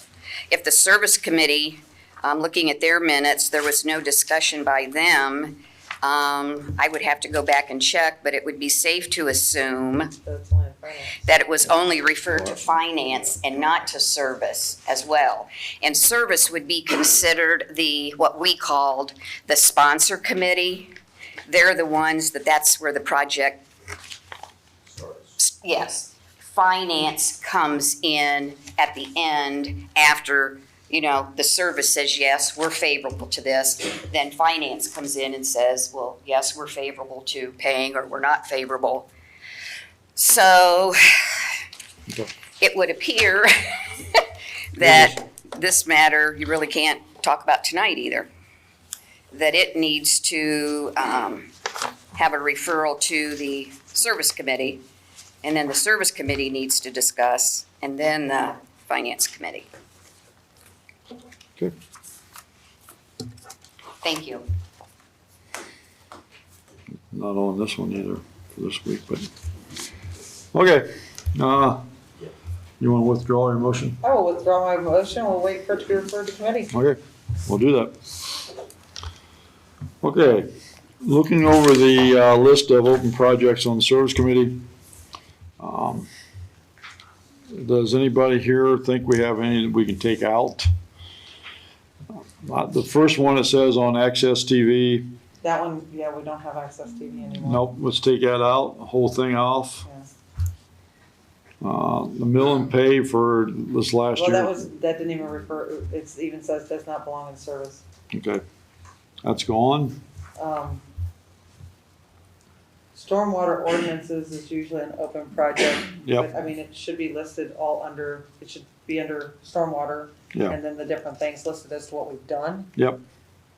If the service committee, um, looking at their minutes, there was no discussion by them, um, I would have to go back and check, but it would be safe to assume That's why I'm finding it. that it was only referred to finance and not to service as well. And service would be considered the, what we called the sponsor committee. They're the ones that that's where the project, yes, finance comes in at the end after, you know, the service says, yes, we're favorable to this. Then finance comes in and says, well, yes, we're favorable to paying or we're not favorable. So Okay. it would appear that this matter, you really can't talk about tonight either. That it needs to um, have a referral to the service committee, and then the service committee needs to discuss, and then the finance committee. Okay. Thank you. Not on this one either for this week, but. Okay, uh, you want to withdraw your motion? I will withdraw my motion. We'll wait for it to be referred to committee. Okay, we'll do that. Okay, looking over the uh, list of open projects on the service committee. um, Does anybody here think we have any that we can take out? Uh, The first one it says on Access TV, That one, yeah, we don't have access TV anymore. nope, let's take that out, whole thing off. Yeah. Uh, The mill and pay for this last Well, year. that was, that didn't even refer, it's even says does not belong in service. Okay, that's gone. Um, Stormwater ordinances is usually an open project. Yep. but, I mean, it should be listed all under, it should be under stormwater. Yeah. And then the different things listed as to what we've done. Yep.